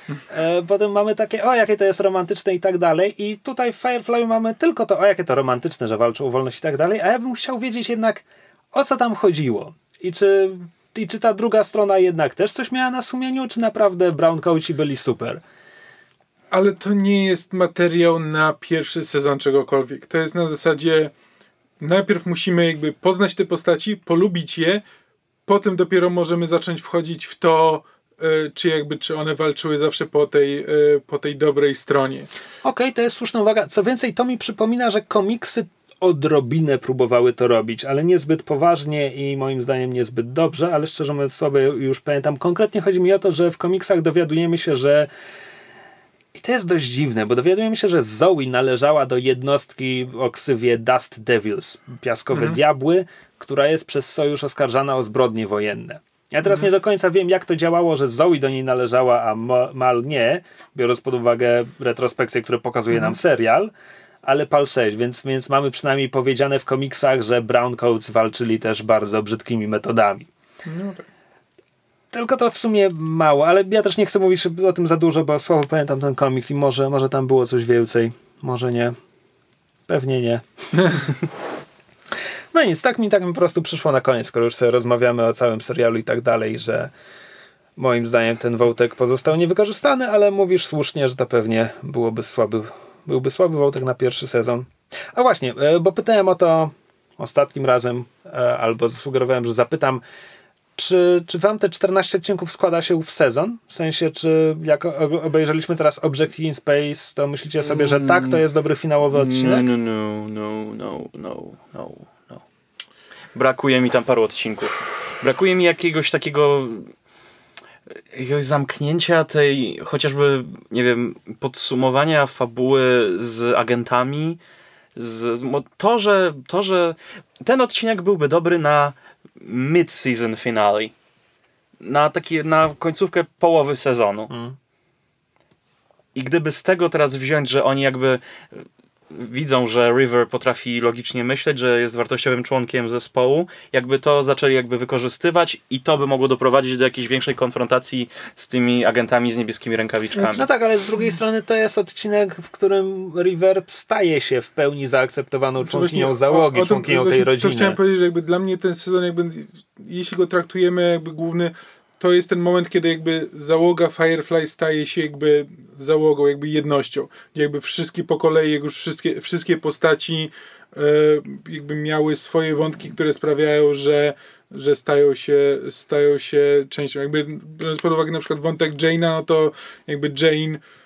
E, potem mamy takie, o jakie to jest romantyczne i tak dalej. I tutaj w Firefly mamy tylko to, o jakie to romantyczne, że walczą o wolność i tak dalej. A ja bym chciał wiedzieć jednak, o co tam chodziło. I czy, i czy ta druga strona jednak też coś miała na sumieniu, czy naprawdę Browncoaci byli super. Ale to nie jest materiał na pierwszy sezon czegokolwiek. To jest na zasadzie najpierw musimy jakby poznać te postaci, polubić je, potem dopiero możemy zacząć wchodzić w to, e, czy jakby, czy one walczyły zawsze po tej, e, po tej dobrej stronie. Okej, to jest słuszna uwaga. Co więcej, to mi przypomina, że komiksy odrobinę próbowały to robić, ale niezbyt poważnie i moim zdaniem niezbyt dobrze, ale szczerze mówiąc słabo już pamiętam. Konkretnie chodzi mi o to, że w komiksach dowiadujemy się, że i to jest dość dziwne, bo dowiadujemy się, że Zoe należała do jednostki o ksywie Dust Devils, piaskowe diabły, która jest przez sojusz oskarżana o zbrodnie wojenne. Ja teraz nie do końca wiem, jak to działało, że Zoe do niej należała, a Ma- Mal nie, biorąc pod uwagę retrospekcje, które pokazuje nam serial, ale PAL 6, więc, więc mamy przynajmniej powiedziane w komiksach, że Browncoats walczyli też bardzo brzydkimi metodami. No tak. Tylko to w sumie mało, ale ja też nie chcę mówić o tym za dużo, bo słabo pamiętam ten komiks i może, może tam było coś więcej. Może nie. Pewnie nie. no nic, tak mi, tak mi po prostu przyszło na koniec, skoro już sobie rozmawiamy o całym serialu i tak dalej, że moim zdaniem ten wątek pozostał niewykorzystany, ale mówisz słusznie, że to pewnie byłoby słaby, byłby słaby wątek na pierwszy sezon. A właśnie, e, bo pytałem o to ostatnim razem, e, albo zasugerowałem, że zapytam, czy, czy wam te 14 odcinków składa się w sezon? W sensie, czy jak obejrzeliśmy teraz Object in Space, to myślicie sobie, że tak, to jest dobry finałowy odcinek? No, no, no, no, no, no, no. Brakuje mi tam paru odcinków. Brakuje mi jakiegoś takiego jakiegoś zamknięcia tej, chociażby, nie wiem, podsumowania fabuły z agentami. Z, to, że, to, że ten odcinek byłby dobry na mid-season finale. Na takie, na końcówkę połowy sezonu. Mm. I gdyby z tego teraz wziąć, że oni jakby widzą, że River potrafi logicznie myśleć, że jest wartościowym członkiem zespołu, jakby to zaczęli jakby wykorzystywać i to by mogło doprowadzić do jakiejś większej konfrontacji z tymi agentami z niebieskimi rękawiczkami. No tak, ale z drugiej strony to jest odcinek, w którym River staje się w pełni zaakceptowaną członkinią Właśnie załogi, o- o tym- członkinią tej rodziny. To chciałem powiedzieć, że jakby dla mnie ten sezon, jakby, jeśli go traktujemy jakby główny, to jest ten moment, kiedy jakby załoga Firefly staje się jakby załogą, jakby jednością. Jakby wszystkie po kolei, już wszystkie, wszystkie postaci e, jakby miały swoje wątki, które sprawiają, że, że stają, się, stają się częścią. Jakby biorąc pod uwagę na przykład wątek Jane'a, no to jakby Jane